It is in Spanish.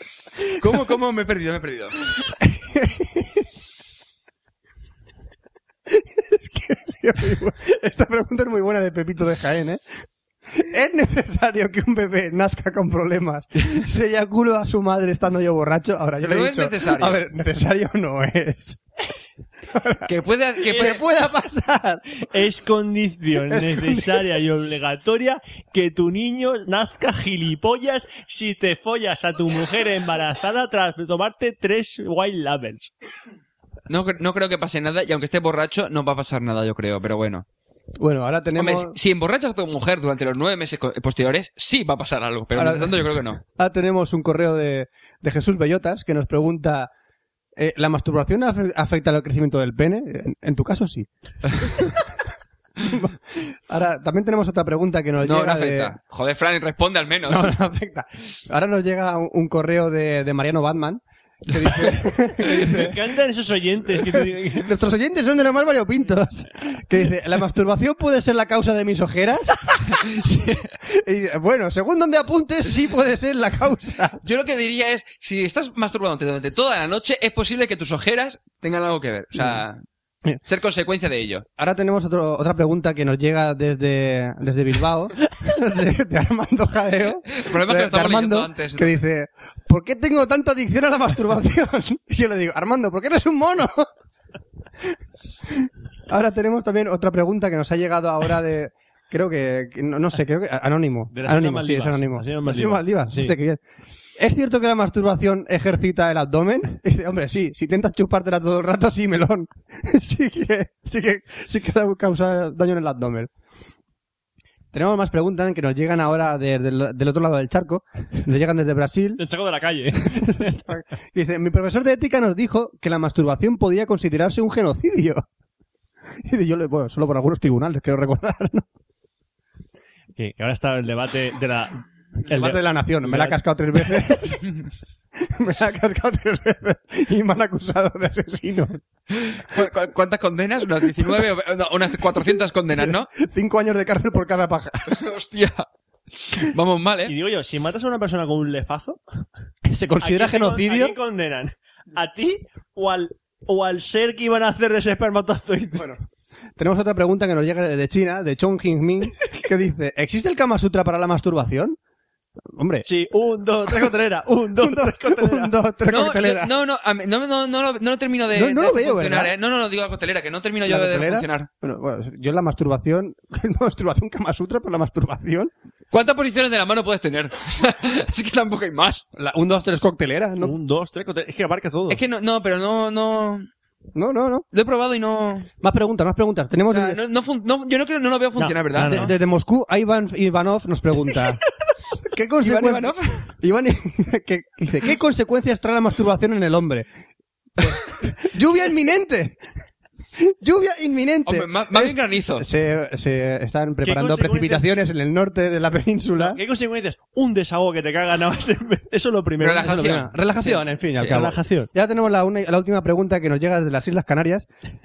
¿Cómo, cómo me he perdido? Me he perdido. Tío, muy bu- Esta pregunta es muy buena de Pepito de Jaén, ¿eh? ¿Es necesario que un bebé nazca con problemas? ¿Se eyaculo a su madre estando yo borracho? Ahora, yo le No he es dicho... necesario. A ver, necesario no es. Que puede, que ¡Que puede, pueda pasar! Es condición necesaria y obligatoria que tu niño nazca gilipollas si te follas a tu mujer embarazada tras tomarte tres white labels. No, cre- no creo que pase nada y aunque esté borracho no va a pasar nada, yo creo, pero bueno. Bueno, ahora Hombre, tenemos... si- si emborrachas a tu mujer durante los nueve meses co- posteriores, sí va a pasar algo, pero Ahora- mientras tanto yo creo que no. Ahora Ah, tenemos un correo de, de Jesús Bellotas que nos pregunta... eh, ¿La masturbación afe- afecta al crecimiento del pene? En, en tu caso, sí. Ahora, también tenemos otra pregunta que nos No, no llega de- afecta. Joder, Fran, responde al menos. No, no afecta. Ahora nos llega un, un correo de, de Mariano Batman que dice, que Me dice, encantan esos oyentes que te dicen- Nuestros oyentes son de los más variopintos. Que dice, ¿la masturbación puede ser la causa de mis ojeras? Sí. Y dice, bueno, según donde apuntes, sí puede ser la causa. Yo lo que diría es, si estás masturbándote durante toda la noche, es posible que tus ojeras tengan algo que ver. O sea, Mm. ser consecuencia de ello. Ahora tenemos otro- otra pregunta que nos llega desde, desde Bilbao, de, de Armando Jadeo. El problema es que lo de, de estamos Armando, leyendo antes. que dice, ¿por qué tengo tanta adicción a la masturbación? Y yo le digo, Armando, ¿por qué eres un mono? Ahora tenemos también otra pregunta que nos ha llegado ahora de, creo que, que no, no sé, creo que anónimo. De la anónimo, señora sí, es Maldivas. anónimo. La señora La señora Maldivas, Maldivas, sí. hostia, qué bien. ¿Es cierto que la masturbación ejercita el abdomen? Y dice, hombre, sí, si intentas chupártela todo el rato, sí, melón. sí que, sí que, sí que da- causa daño en el abdomen. Tenemos más preguntas que nos llegan ahora desde el- del otro lado del charco. Nos llegan desde Brasil. el chaco de la calle. Y dice, mi profesor de ética nos dijo que la masturbación podía considerarse un genocidio. Y dice, yo, le- bueno, solo por algunos tribunales, quiero recordar. ¿no? Que ahora está el debate de la. El El debate de la nación. Me la ha cascado tres veces. me la ha cascado tres veces. Y me han acusado de asesino. ¿Cu- cu- ¿Cuántas condenas? ¿Unas 19 o no, unas 400 condenas, no? Cinco años de cárcel por cada paja. Hostia. Vamos mal, Y ¿eh? digo yo, si matas a una persona con un lefazo. ¿Se considera ¿a quién te con- genocidio? ¿A quién condenan? ¿A ti o al, o al ser que iban a hacer de ese espermatozoide? Bueno, Tenemos otra pregunta que nos llega de China, de Chong Hing Min, que dice, ¿existe el Kama Sutra para la masturbación? Hombre, sí, un, dos, tres cotelera. Un, dos, un, dos, tres cotelera. un, dos, tres No, cocteleras. yo- no, no, a mí- no, no, no, lo- no lo termino de, No, no de lo veo, funcionar, ¿verdad? ¿eh? No, no, no, digo la costelera, que no termino ¿La yo de coctelera? funcionar. Bueno, bueno, yo la masturbación, la masturbación Kama Sutra para la masturbación, ¿Cuántas posiciones de la mano puedes tener? O sea, es que tampoco hay más. la- un, dos, tres cocteleras, no, Un, dos, tres cotelera. Es que abarca todo. Es que no, no, pero no, no. no, no, no. Lo he probado y no. o Más preguntas, más preguntas. Tenemos sea, desde- no, no fun- no- yo no creo, no lo veo funcionar, No, ¿verdad? no, de- no. desde Moscú, a Iván Ivanov nos pregunta. ¿Qué consecuencias? Ivanov? que, dice, ¿qué consecuencias trae la masturbación en el hombre? Lluvia inminente. Lluvia inminente. Hombre, más, más Es- bien granizo. se, se están preparando consecuencias? precipitaciones en el norte de la península. ¿Qué consecuencias? Un desahogo que te cagan a base de- Eso es lo primero. Relaja- Relajación. Eso es lo primero. Relajación, Sí. en fin, y al Sí. cabo. Relajación. Ya tenemos la, una- la última pregunta que nos llega desde las Islas Canarias